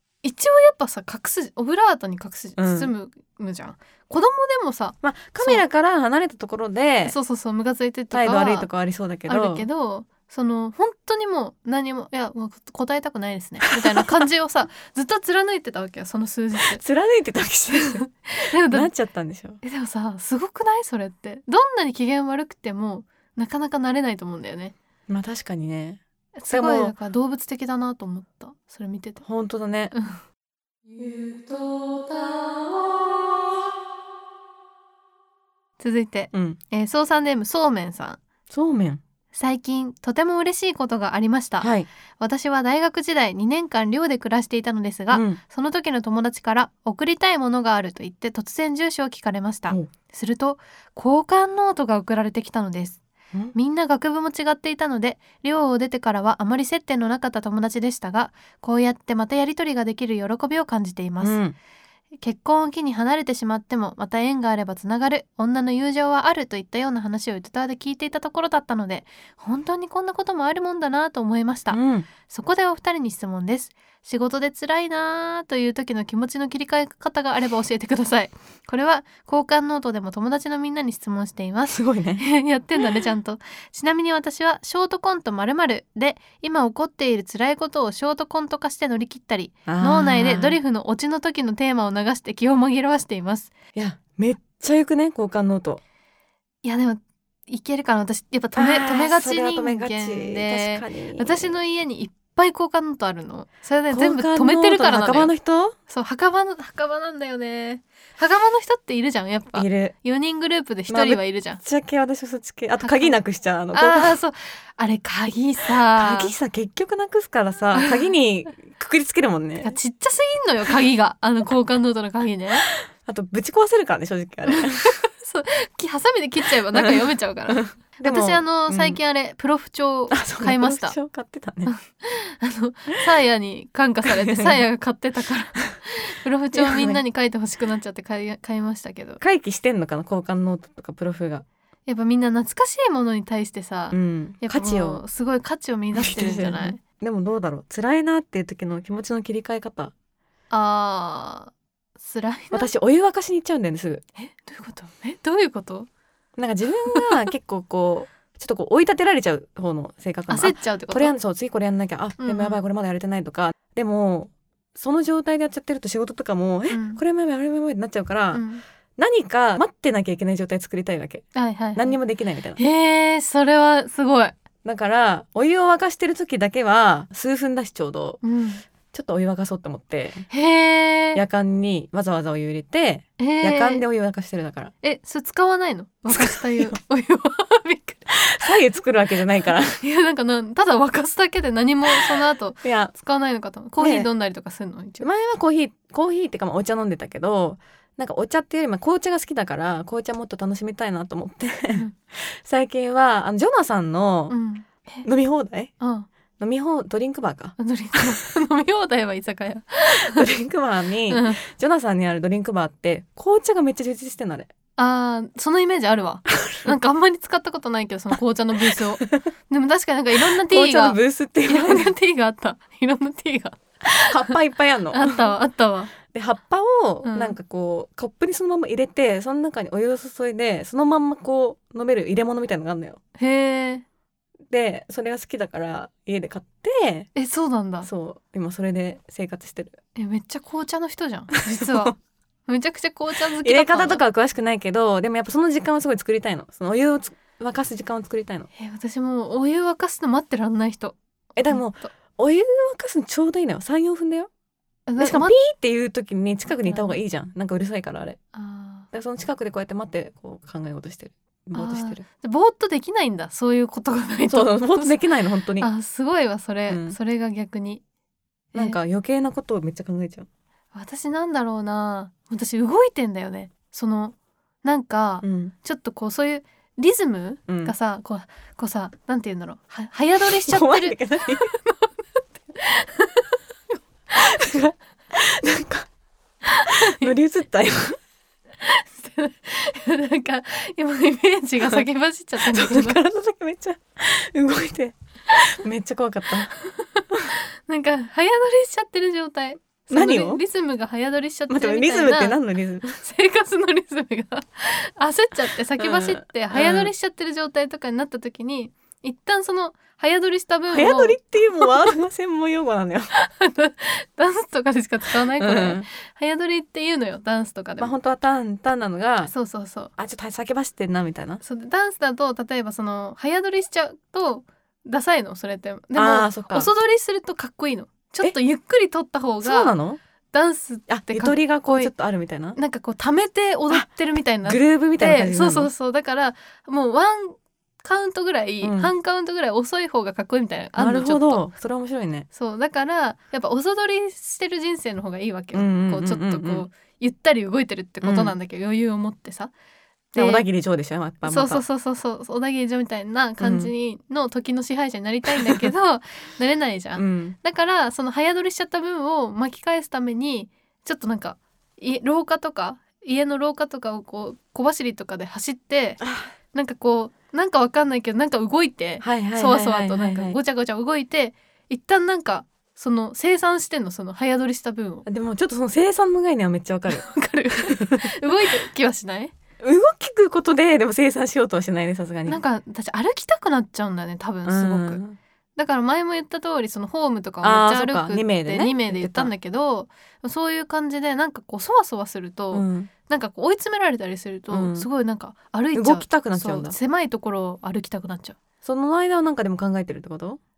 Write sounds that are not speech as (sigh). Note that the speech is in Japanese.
一応やっぱさ隠すオブラートに隠すうん包むむじゃん、子供でもさまあカメラから離れたところでそうそうそうムカついてとか態度悪いとかはありそうだけどあるけどその本当にもう何もいやもう答えたくないですね (laughs) みたいな感じをさずっと貫いてたわけよその (laughs) 数日貫いてたわけじゃないでも (laughs) だなっちゃったんでしょえでもさすごくないそれってどんなに機嫌悪くてもなかなか慣れないと思うんだよねまあ確かにねすごいでもだから動物的だなと思ったそれ見てて本当だねうん続いてうんえー、操作ネームそうめんさんそうめん最近とても嬉しいことがありました、はい。私は大学時代2年間寮で暮らしていたのですが、うんその時の友達から送りたいものがあると言って突然住所を聞かれましたおすると交換ノートが送られてきたのですんみんな学部も違っていたので寮を出てからはあまり接点のなかった友達でしたがこうやってまたやり取りができる喜びを感じています、うん結婚を機に離れてしまってもまた縁があればつながる女の友情はあるといったような話を歌タで聞いていたところだったので本当にこんなこともあるもんだなと思いました、うんそこでお二人に質問です仕事で辛いなーという時の気持ちの切り替え方があれば教えてくださいこれは交換ノートでも友達のみんなに質問しています (laughs) すごいね。やってんだねちゃんとちなみに私はショートコント〇〇で今起こっている辛いことをショートコント化して乗り切ったり脳内でドリフ。フのオチの時のテーマを流して気を紛らわしていますいや、めっちゃよくね、交換ノート。いやでもいけるかな私やっぱ止めあー止めがそちれは止人めが間ちで確かに私の家にいっぱい交換ノートあるのそれで全部交換止めてるからノなートののよ墓場の人そう墓場の墓場なんだよね墓場の人っているじゃんやっぱいる。 4人グループで1人はいるじゃん、ぶっちゃけ私そっち系あと墓場鍵なくしちゃうあのああーそうあれ鍵さ鍵さ結局なくすからさ鍵にくくりつけるもんてかねちっちゃすぎんのよ鍵があの交換ノートの鍵ねあとぶち壊せるからね正 (laughs) 直あれきハサミで切っちゃえば中読めちゃうからでも (laughs) 私あうのん最近あれ、プロフ帳あそうだ買いましたプロフ帳買ってたねあのサーヤに感化さ (laughs) れてサーヤが買ってたからプロフ帳みんなに書いてほしくなっちゃって買い買いましたけど回帰してんのかな交換ノートとかプロフがやっぱみんな懐かしいものに対してさ、うんやっぱ価もう値をすごい価値を見出してるんじゃない、 (laughs) でもどうだろう辛いなっていう時の気持ちの切り替え方あー辛いな私お湯沸かしに行っちゃうんだよねすぐえどういうことえどういうことなんか自分が結構こう (laughs) ちょっとこう追い立てられちゃう方の性格なの焦っちゃうってこことれやんそう次これやんなきゃあうんでもやばいこれまだやれてないとか、でもその状態でやっちゃってると仕事とかも、えうんこれもやばいあれもやばいってなっちゃうから、うん何か待ってなきゃいけない状態作りたいわけはいはいはい、何にもできないみたいなへえそれはすごい、だからお湯を沸かしてる時だけは数分だしちょうどうん、ちょっとお湯沸かそうと思ってへえ夜間にわざわざお湯入れて夜間でお湯沸かしてるだからえ、それ使わないの沸かした湯、お湯は。びっく左右作るわけじゃな (laughs) いからいりいや、なんかなん、ただ沸かすだけで何もその後や使わないのかと思う。コーヒねー飲んだりとかするの一応。前はコーヒーコーヒーってかまあお茶飲んでたけどなんかお茶っていうよりも紅茶が好きだから紅茶もっと楽しみたいなと思って、ん (laughs) 最近はあのジョナサンのうん。飲み放題、あ飲み放ドリンクバーか (laughs) あ、ドリン (laughs) ク。飲み放題は居酒屋。ドリンクバーに、うん。あジョナサンにあるドリンクバーって紅茶がめっちゃ充実してんのあれあー、そのイメージあるわ。なんかあんまり使ったことないけど、その紅茶のブース (laughs) を。でも確かになんかいろんなティ紅ー茶のがブ。ースって (laughs) いいうろんのなにティーがあった。いろんなティーが。葉っぱいっぱいあんのあったわ、あったわ。で葉っぱをうんなんかこう、カップにそのまま入れてその中にお湯を注いでそのまんまこう飲める入れ物みたいのがあるのよへえ。でそれが好きだから家で買ってえ、そうなんだ。そう今それで生活してるえ、めっちゃ紅茶の人じゃん。実は。めちゃくちゃ紅茶好き入だれったんだ方とかは詳しくないけどでもやっぱその時間はすごい作りたいのそのお湯をつ沸かす時間を作りたいのえー私もうお湯沸かすの待ってらんない人えでもほんとお湯を沸かすのちょうどいいのよ34分だよえでしかも待っピーっていう時に近くにいた方がいいじゃんなんかうるさいからあれだあからその近くでこうやって待ってこう考え事してるぼーっとしてるーぼーっとできないんだそういうことがないそとうぼーっとできないの本当にあすごいわそれ、うんそれが逆になんか余計なことをめっちゃ考えちゃうえー私なんだろうな私動いてんだよねそのなんか、うんちょっとこうそういうリズムうん (laughs) がさ、こうこうさなんて言うんだろうは早撮りしちゃっ怖ていんるだ (laughs) けど何なんか乗り移った今 (laughs) なんか今イメージが先走っちゃったんだけど体だけめっ (laughs) ちゃ動いてめっちゃ (laughs) 怖かったなんか早撮りしちゃってる状態その何をリズムが早撮りしちゃって待っるてみリたいズなムって何のリズム生活のリズムが (laughs) 焦っちゃって先走って早撮りしちゃってる状態とかになった時に一旦その早撮りした分を早撮りっていうもうワードが専門用語なのよ、ダンスとかでしか使わないこれ、うん早撮りっていうのよダンスとかでまあも、本当はタンタンなのがそうそうそうあちょっと先走ってんなみたいなそうダンスだと例えばその早撮りしちゃうとダサいのそれってであもーそっか遅撮りするとかっこいいのちょっとゆっくり撮った方そうながのダンスあてゆかっこいいとりがこうちょっとあるみたいななんかこう溜めて踊ってるみたいになっグルーブみたいな感でじそうなそうのそうだからもうワンカウントぐらい、うん半カウントぐらい遅い方がかっこいいみたいなのあなんのるちょほっとどそれ面白いねそうだからやっぱ遅撮りしてる人生の方がいいわけよ、うんうんうんうんこうちょっとこうゆったり動いてるってことなんだけど、余裕を持ってさで小田切城でしょやっぱまたそうそうそうそうそう小田切城みたいな感じにの時の支配者になりたいんだけど、なれないじゃん、うんだからその早撮りしちゃった分を巻き返すためにちょっとなんかい廊下とか家の廊下とかをこう小走りとかで走ってなんかこうなんかわかんないけどなんか動いてはいはいはいはいはいそわそわとなんかごちゃごちゃ動いて一旦なんかその生産してんのその早撮りした (laughs) 分をでもちょっとその生産の概念はめっち (laughs) ゃわかるわかる動いてる気はしない動きくことででも生産しようとはしないねさすがになんか私歩きたくなっちゃうんだよね多分すごく、うんだから前も言った通りそのホームとかをあーめっちゃ歩くってそっか二名でね2名で言ったんだけどそういう感じでなんかこうそわそわすると、うんなんかこう追い詰められたりすると、うんすごいなんか歩いちゃう動きたくなっちゃうんだそそ狭いところを歩きたくなっちゃの間はなんかでも考えてるってこと